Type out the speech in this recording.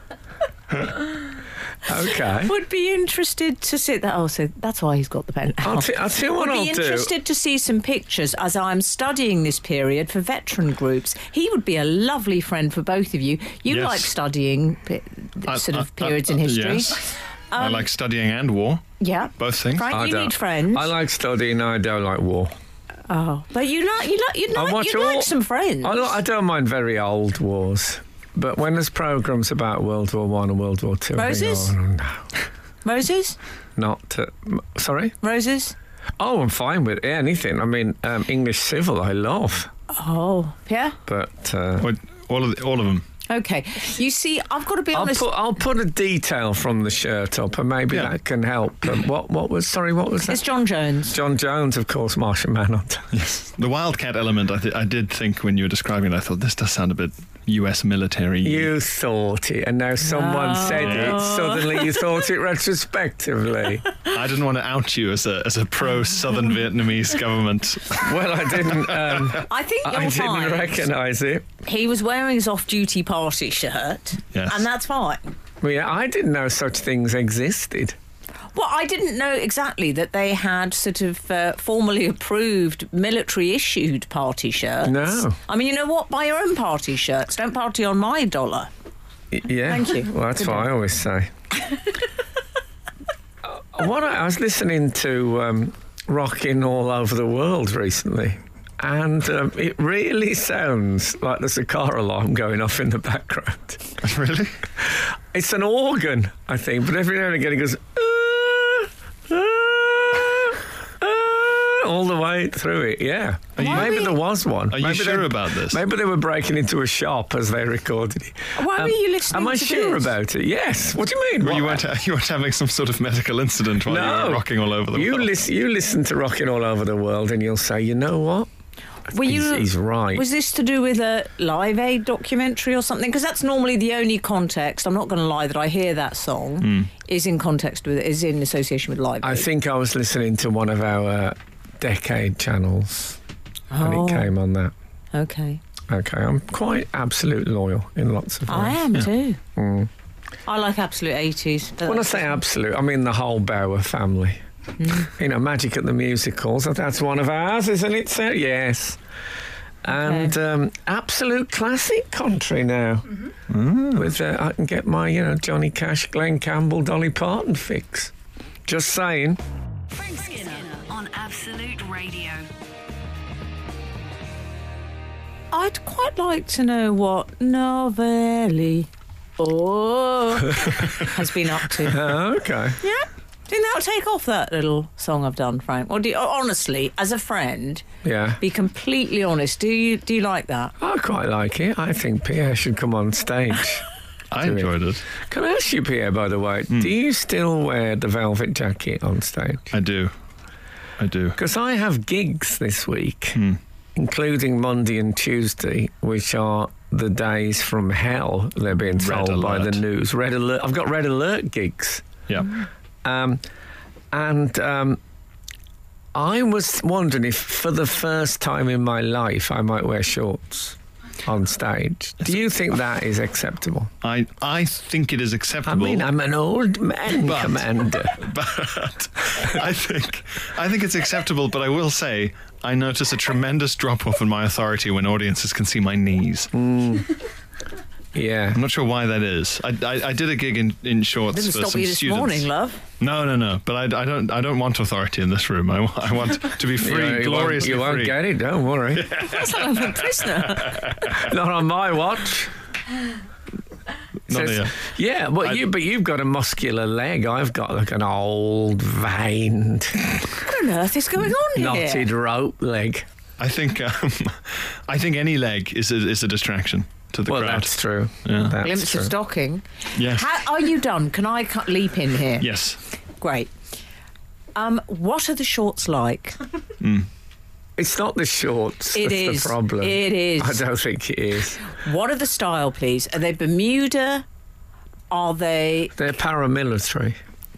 okay. Would be interested to see that. Oh, so that's why he's got the pen. I'll, t- I'll tell you what would I'll be do. interested to see some pictures as I'm studying this period for veteran groups. He would be a lovely friend for both of you. You Yes. like studying pe- sort I- of I- periods uh, I- in history. Yes. I like studying and war, Yeah. both things. Frank, I you don't- need friends. I like studying. I don't like war. Oh, but you like you like you I like watch you all- like some friends. I, li- I don't mind very old wars, but when there's programs about World War One and World War Two, I think, Roses? oh, no, Roses, not uh, m- sorry. roses. Oh, I'm fine with anything. I mean, um, English Civil, I love, Oh, Pierre. but uh, Or- All of the, all of them. Okay, you see, I've got to be I'll honest. put I'll put a detail from the shirt up, and maybe Yeah. that can help. Um, what what was sorry? What was that? It's John Jones. John Jones, of course, Martian Manhunter. The wildcat element, I, th- I did think when you were describing it, I thought this does sound a bit U.S. military. You thought it, and now someone No. said it. Suddenly, you thought it retrospectively. I didn't want to out you as a as a pro Southern Vietnamese government. Well, I didn't. Um, I think you'll I didn't find recognise it. he was wearing his off-duty party shirt, Yes. and that's fine. Well, yeah, I didn't know such things existed. Well, I didn't know exactly that they had sort of uh, formally approved military-issued party shirts. No. I mean, you know what? Buy your own party shirts. Don't party on my dollar. Y- Yeah. Thank you. Well, that's what I always say. Uh, what I, I was listening to um, Rockin' All Over the World recently. And um, it really sounds like there's a car alarm going off in the background. really? It's an organ, I think, but every now and again it goes "Uh, uh, uh," all the way through it. Yeah, you- maybe there was one. Are you Maybe sure they- about this? Maybe they were breaking into a shop as they recorded it. Um, Why were you listening Am I to sure this? about it? Yes. What do you mean? Well, you What- weren't you weren't having some sort of medical incident while you no, were rocking all over the you world. Listen, you listen to rocking all over the world, and you'll say, you know what? Were He's- you, he's right. Was this to do with a Live Aid documentary or something? Because that's normally the only context. I'm not going to lie that I hear that song is in context with is in association with Live Aid. Hmm. I think I was listening to one of our decade channels, and Oh, it came on that. Okay, Okay, I'm quite absolute loyal in lots of ways. I am too. I like absolute 80s. but When Hmm. I that's- say absolute, I mean the whole Bauer family. You know, Magic at the Musicals, that's one of ours, isn't it, sir? Yes. And um, absolute classic country now. With uh, I can get my, you know, Johnny Cash, Glenn Campbell, Dolly Parton fix. Just saying. Frank Skinner on Absolute Radio. I'd quite like to know what Novelli oh, has been up to. Oh, okay. Yeah. Do you think that'll take off that little song I've done, Frank? Or do you, honestly, as a friend, Yeah. be completely honest, do you do you like that? I quite like it. I think Pierre should come on stage. I enjoyed it. Can I ask you, Pierre, by the way, do you still wear the velvet jacket on stage? I do. I do. Because I Hmm. have gigs this week, including Monday and Tuesday, which are the days from hell they're being Red told by the alert. news. Red alert. I've got red alert gigs. Yeah. Um, and um, I was wondering if, for the first time in my life, I might wear shorts on stage. Do you think that is acceptable? I I think it is I acceptable. mean, I'm an old man, But- Commander. but I think I think it's acceptable. But I will say I notice a tremendous drop off in my authority when audiences can see my knees. Mm. Yeah. I'm not sure why that is. I, I, I did a gig in, in shorts Didn't for stop some you this students. morning, love. No, no, no. But I, I don't I don't want authority in this room. I, wa- I want to be free, you won't, gloriously you won't free. get it, don't worry. That's like I'm a prisoner. Not on my watch. Not Says- here. yeah, well, I- you but you've got a muscular leg. I've got like an old, veined, What on earth is going on here? knotted rope leg. I think um, I think any leg is a, is a distraction to the well, crowd. that's true. Yeah. That's Glimpse true. of stocking. Yes. How, are you done? Can I cut, leap in here? yes. Great. Um, what are the shorts like? It's not the shorts. It that's is. the problem. It is. I don't think it is. What are the style, please? Are they Bermuda? Are they They're paramilitary.